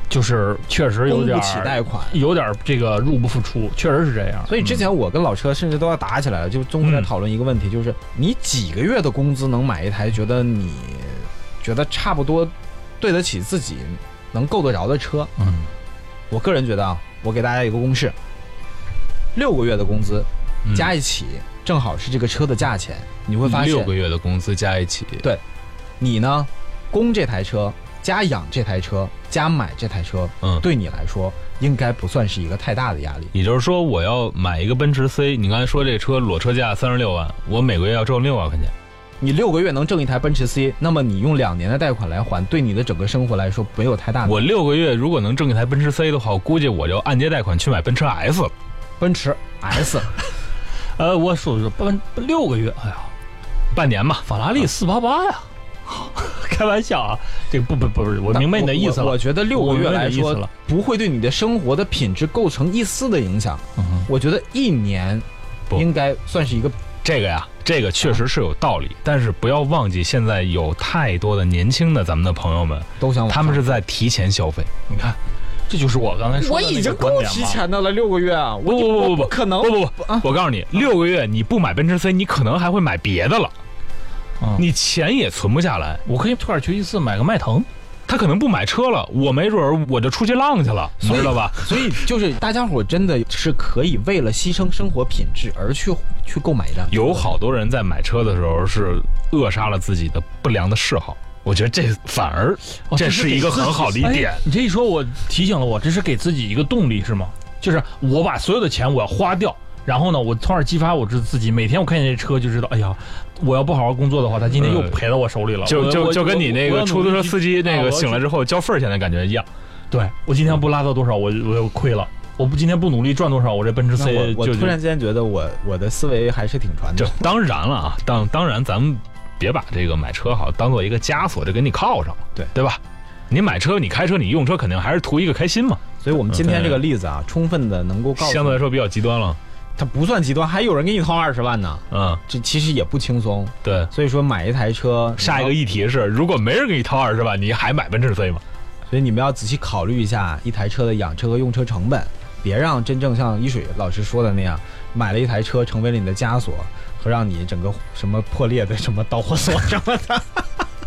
就是确实有供点不起儿贷款。有点儿这个入不敷出，确实是这样。所以之前我跟老车甚至都要打起来了，就综嗯合在讨论一个问题，就是你几个月的工资能买一台觉得你觉得差不多对得起自己能够得着的车？嗯，我个人觉得啊，我给大家一个公式：六个月的工资嗯加一起，正好是这个车的价钱。你会发六现个，月的工资加一起，你呢，供这台车，加养这台车，加买这台车，嗯，对你来说应该不算是一个太大的压力。也就是说我要买一个奔驰 C，你刚才说这车裸车价三十六万，我每个月要挣六万块钱。你六个月能挣一台奔驰 C，那么你用两年的贷款来还，对你的整个生活来说没有太嗯大的。我六个月如果能挣一台奔驰 C 的话，我估计我就按揭贷款去买奔驰 S 了。奔驰 S，呃，我数数，奔六个月，哎呀，半年吧，法拉利四八八呀， 开玩笑啊，这个不不不 是，我明白你的意思我我了我。觉得六我个明月白来你的意思说了不会对你的生活的品质构成一丝的影响。嗯哼我觉得一年不应该算是一个这个呀，这个确实是有道理，但是不要忘记，现在有太多的年轻的咱们的朋友们，都想往他们上是在提前消费。你看，这就是我刚才说我的已那个经观够点提嘛。前的了，六个月啊！我不不不不我不可能不哦不不，啊我告诉你，六个月你不买奔驰 C，你可能还会买别的了，嗯你钱也存不下来。我可以退而求其次买个迈腾，他可能不买车了，我没准儿我就出去浪去了，你知道 吧？所以就是大家伙真的是可以为了牺牲生活品质而去去购买一辆车有好多人在买车的时候是扼杀了自己的不良的嗜好，我觉得这反而哦这是是给一个自己很好的一点哎。你这一说，我提醒了我，这是给自己一个动力是吗？就是我把所有的钱我要花掉，然后呢，我从而激发我自自己。每天我看见这车就知道，哎呀，我要不好好工作的话，他今天又呃赔到我手里了。就我就我就跟你那我个我出租车司机我要那努个力醒来之后交份儿钱的感觉一样。对我今天不拉到多少，我我又亏了。我不今天不努力赚多少，我这奔驰那 C 我我就突然间觉得我我的思维还是挺传就统的，当然了啊，当当然咱们别把这个买车好当做一个枷锁，就给你铐上了，对对吧？你买车，你开车，你用车，肯定还是图一个开心嘛。所以我们今天这个例子啊，充分的能够告诉相对来你，说比较极端了，它不算极端，还有人给你掏二十万呢，嗯，这其实也不轻松。对。所以说买一台车，下一个你议题是，如果没人给你掏二十万，你还买奔驰 C 吗？要，所以你们要仔细考虑一下一台车的养车和用车成本，别让真正像一水老师说的那样，买了一台车成为了你的枷锁和让你整个什么破裂的什么导火 索什么的。